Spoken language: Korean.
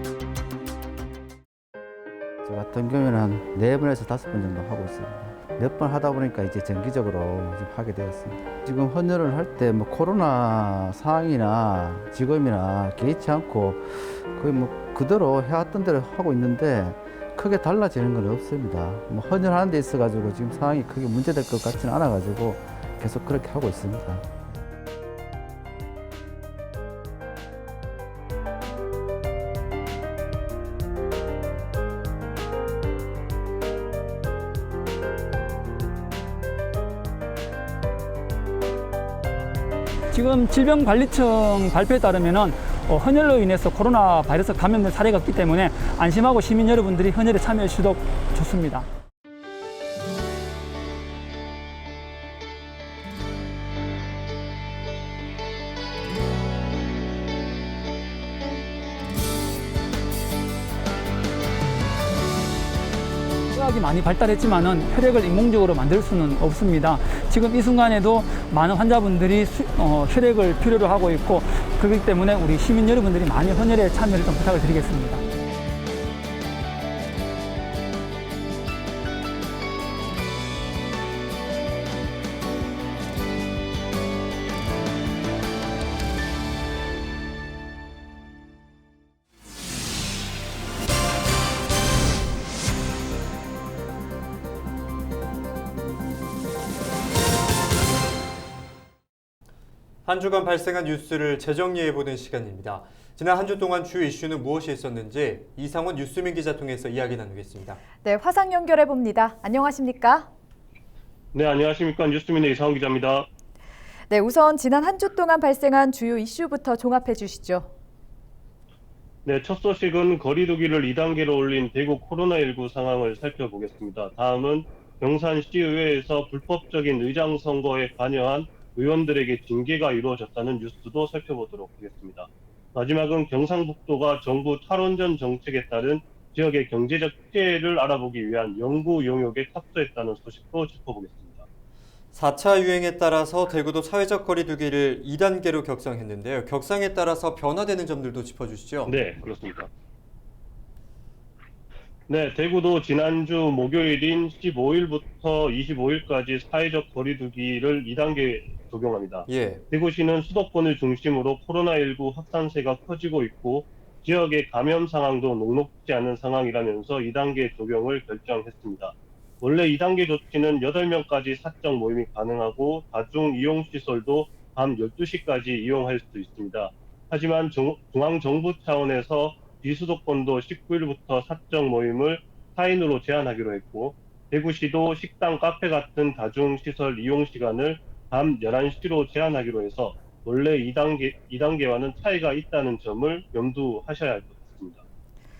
같은 경우에는 한네 번에서 다섯 번 정도 하고 있습니다. 몇 번 하다 보니까 이제 정기적으로 좀 하게 되었습니다. 지금 헌혈을 할 때 뭐 코로나 상황이나 지금이나 개의치 않고 거의 뭐 그대로 해왔던 대로 하고 있는데 크게 달라지는 건 없습니다. 뭐 헌혈하는 데 있어가지고 지금 상황이 크게 문제될 것 같지는 않아가지고 계속 그렇게 하고 있습니다. 질병관리청 발표에 따르면은 어, 헌혈로 인해서 코로나 바이러스 감염된 사례가 없기 때문에 안심하고 시민 여러분들이 헌혈에 참여해 주시도록 좋습니다. 의학이 많이 발달했지만은 혈액을 인공적으로 만들 수는 없습니다. 지금 이 순간에도 많은 환자분들이 수- 어, 혈액을 필요로 하고 있고 그렇기 때문에 우리 시민 여러분들이 많이 헌혈에 참여를 좀 부탁을 드리겠습니다. 한 주간 발생한 뉴스를 재정리해보는 시간입니다. 지난 한 주 동안 주 이슈는 무엇이 있었는지 이상원 뉴스민 기자 통해서 이야기 나누겠습니다. 네, 화상 연결해 봅니다. 안녕하십니까? 네, 안녕하십니까. 뉴스민의 이상훈 기자입니다. 네, 우선 지난 한 주 동안 발생한 주요 이슈부터 종합해 주시죠. 네, 첫 소식은 거리두기를 2단계로 올린 대구 코로나19 상황을 살펴보겠습니다. 다음은 경산시의회에서 불법적인 의장 선거에 관여한 의원들에게 징계가 이루어졌다는 뉴스도 살펴보도록 하겠습니다. 마지막은 경상북도가 정부 탈원전 정책에 따른 지역의 경제적 피해를 알아보기 위한 연구 용역에 착수했다는 소식도 짚어보겠습니다. 4차 유행에 따라서 대구도 사회적 거리두기를 2단계로 격상했는데요. 격상에 따라서 변화되는 점들도 짚어주시죠. 네, 그렇습니다. 네, 대구도 지난주 목요일인 15일부터 25일까지 사회적 거리두기를 2단계 적용합니다. 예. 대구시는 수도권을 중심으로 코로나19 확산세가 커지고 있고 지역의 감염 상황도 녹록지 않은 상황이라면서 2단계 적용을 결정했습니다. 원래 2단계 조치는 8명까지 사적 모임이 가능하고 다중 이용 시설도 밤 12시까지 이용할 수 있습니다. 하지만 중, 중앙정부 차원에서 비수도권도 19일부터 사적 모임을 4인으로 제한하기로 했고 대구시도 식당, 카페 같은 다중시설 이용 시간을 밤 11시로 제한하기로 해서 원래 2단계, 2단계와는 차이가 있다는 점을 염두하셔야 할 것 같습니다.